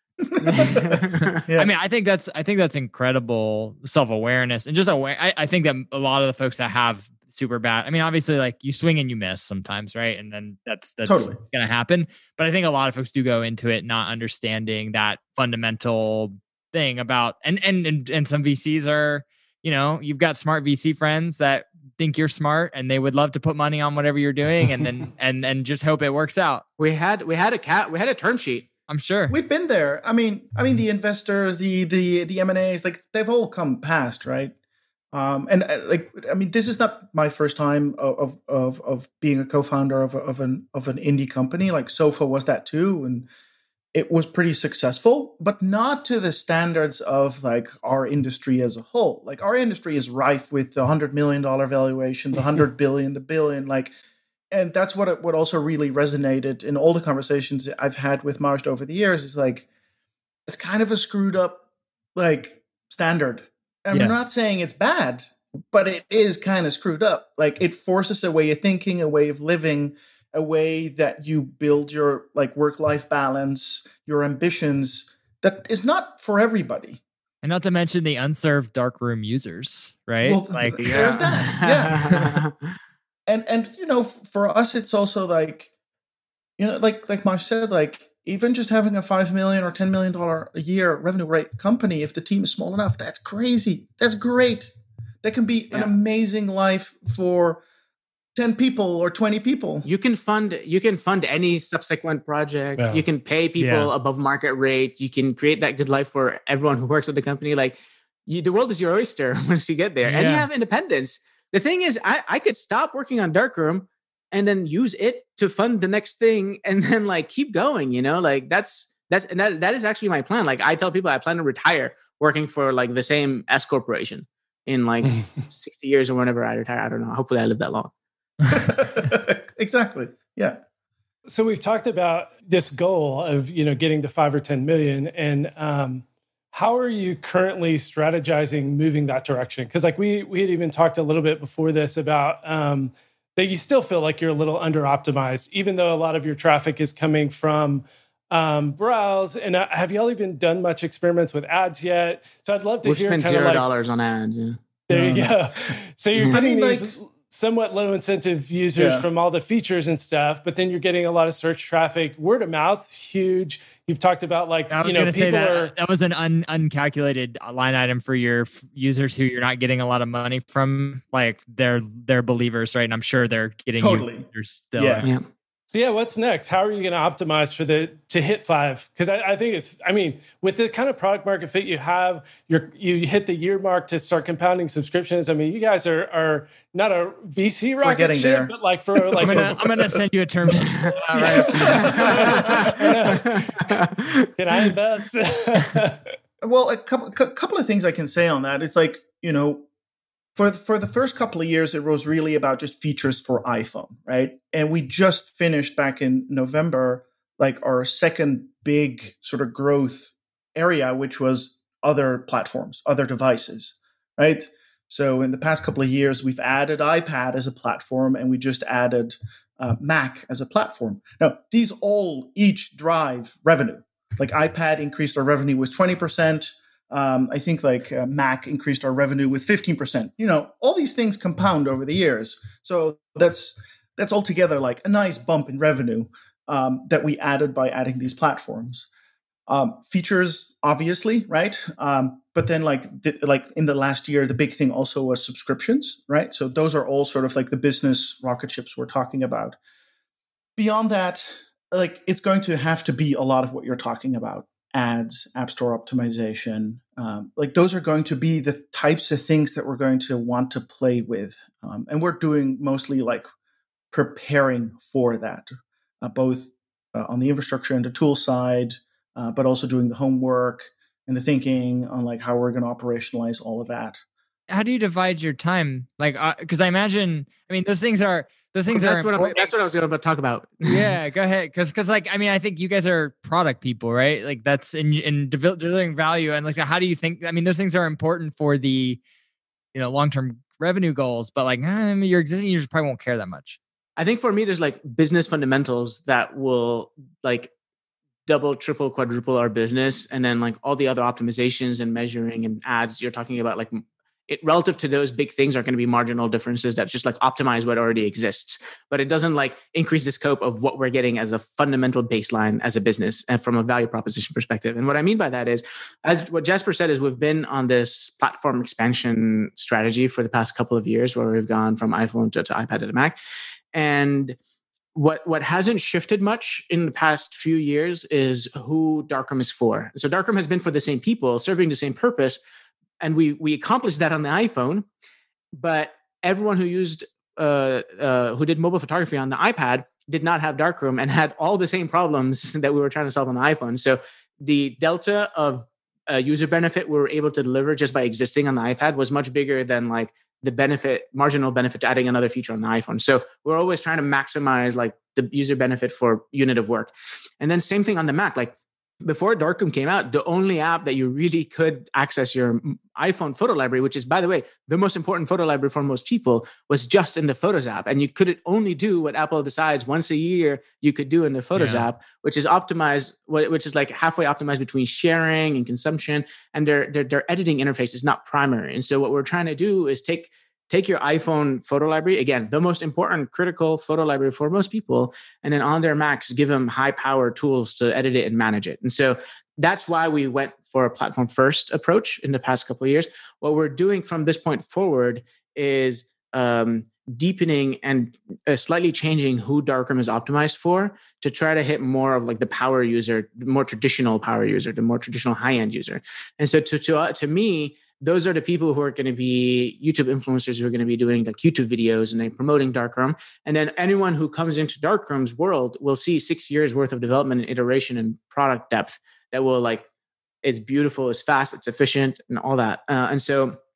Yeah. I mean, I think that's I think that's incredible self awareness and just aware. I, I think that a lot of the folks that have super bad. I mean, obviously, like you swing and you miss sometimes, right? And then that's that's Totally. gonna happen. But I think a lot of folks do go into it not understanding that fundamental thing about and and and, and some VCs are, you know, you've got smart VC friends that think you're smart and they would love to put money on whatever you're doing and then and and just hope it works out. we had we had a cat we had a term sheet. I'm sure. We've been there. I mean, I mean, the hmm. investors, the the the M and A's, like they've all come past, right? Um, and uh, like, I mean, this is not my first time of of of being a co-founder of of an of an indie company. Like Sofa was that too, and it was pretty successful, but not to the standards of like our industry as a whole. Like our industry is rife with the hundred million dollar valuation, the hundred billion, the billion, like and that's what it, what also really resonated in all the conversations I've had with Majd over the years is like it's kind of a screwed up like standard. And Yeah. I'm not saying it's bad, but it is kind of screwed up. Like it forces a way of thinking, a way of living, a way that you build your like work life balance, your ambitions that is not for everybody. And not to mention the unserved darkroom users, right? Well, like There's that, Yeah. and and you know for us it's also like you know like like Majd said like even just having a five million or ten million dollar a year revenue rate company if the team is small enough that's crazy. That's great. That can be an amazing life for 10 people or 20 people. You can fund you can fund any subsequent project. Yeah. you can pay people Yeah. above market rate. You can create that good life for everyone who works at the company. Like you, the world is your oyster once you get there. And you have independence. The thing is I, I could stop working on darkroom and then use it to fund the next thing and then like keep going you know like that's that's and that, that is actually my plan like i tell people i plan to retire working for like the same s corporation in like 60 years or whenever i retire i don't know hopefully i live that long. Exactly yeah. So we've talked about this goal of you know getting to five or ten million and um, how are you currently strategizing moving that direction? Because like we we had even talked a little bit before this about um, that you still feel like you're a little under optimized even though a lot of your traffic is coming from um, browse and uh, have y'all even done much experiments with ads yet so i'd love to We've hear spent kind of zero like dollars on ads. Yeah. there you No, go. So you're I mean, these like- somewhat low incentive users Yeah. from all the features and stuff, but then you're getting a lot of search traffic. Word of mouth, huge. You've talked about like I was you know going say people that are that was an un, uncalculated line item for your f- users who you're not getting a lot of money from. Like they're they're believers, right? And I'm sure they're getting you Totally. users still. Yeah. Yeah. So yeah, what's next? How are you going to optimize for the to hit five? Because I, I think it's. I mean, with the kind of product market fit you have, you're you hit the year mark to start compounding subscriptions. I mean, you guys are are not a VC rocket getting ship, there. but like for like I'm gonna a- I'm gonna send you a term sheet. All right. can I invest? well a couple, cou- couple of things i can say on that is like you know for for the first couple of years it was really about just features for iphone right? And we just finished back in november like our second big sort of growth area which was other platforms other devices right? So in the past couple of years we've added ipad as a platform and we just added uh, mac as a platform. Now these all each drive revenue. Like iPad increased our revenue with 20%. Um, I think like uh, Mac increased our revenue with 15%. You know, all these things compound over the years. So that's that's altogether like a nice bump in revenue um, that we added by adding these platforms. Um, features, obviously, right? Um, but then, like, the, like in the last year, the big thing also was subscriptions, right? So those are all sort of like the business rocket ships we're talking about. Beyond that, like it's going to have to be a lot of what you're talking about ads, App Store optimization. Um, like those are going to be the types of things that we're going to want to play with. Um, and we're doing mostly like preparing for that, uh, both uh, on the infrastructure and the tool side, uh, but also doing the homework and the thinking on like how we're going to operationalize all of that. How do you divide your time? Like, because uh, I imagine, I mean, those things are those things that's are. What that's what I was going to talk about. yeah, go ahead. Because because like I mean, I think you guys are product people, right? Like that's in in delivering value and like how do you think? I mean, those things are important for the you know long term revenue goals, but like I mean, your existing users probably won't care that much. I think for me, there's like business fundamentals that will like double, triple, quadruple our business, and then like all the other optimizations and measuring and ads you're talking about, like it relative to those big things are going to be marginal differences that just like optimize what already exists. But it doesn't like increase the scope of what we're getting as a fundamental baseline as a business and from a value proposition perspective. And what i mean by that is as what jasper said is we've been on this platform expansion strategy for the past couple of years where we've gone from iphone to, to ipad to the mac. And what what hasn't shifted much in the past few years is who Darkroom is for. So Darkroom has been for the same people, serving the same purpose, and we we accomplished that on the iPhone. But everyone who used uh, uh, who did mobile photography on the iPad did not have Darkroom and had all the same problems that we were trying to solve on the iPhone. So the delta of uh, user benefit we were able to deliver just by existing on the iPad was much bigger than like the benefit marginal benefit to adding another feature on the iphone so we're always trying to maximize like the user benefit for unit of work and then same thing on the mac like before Darkroom came out, the only app that you really could access your iPhone photo library, which is, by the way, the most important photo library for most people, was just in the Photos app. And you could only do what Apple decides once a year you could do in the Photos yeah. app, which is optimized, which is like halfway optimized between sharing and consumption. And their, their, their editing interface is not primary. And so what we're trying to do is take take your iPhone photo library, again, the most important critical photo library for most people, and then on their Macs, give them high power tools to edit it and manage it. And so that's why we went for a platform first approach in the past couple of years. What we're doing from this point forward is um, deepening and uh, slightly changing who Darkroom is optimized for to try to hit more of like the power user, the more traditional power user, the more traditional high end user. And so to to uh, to me, those are the people who are going to be YouTube influencers who are going to be doing like YouTube videos and then promoting Darkroom. And then anyone who comes into Darkroom's world will see six years worth of development and iteration and product depth that will like it's beautiful, it's fast, it's efficient, and all that. Uh, and so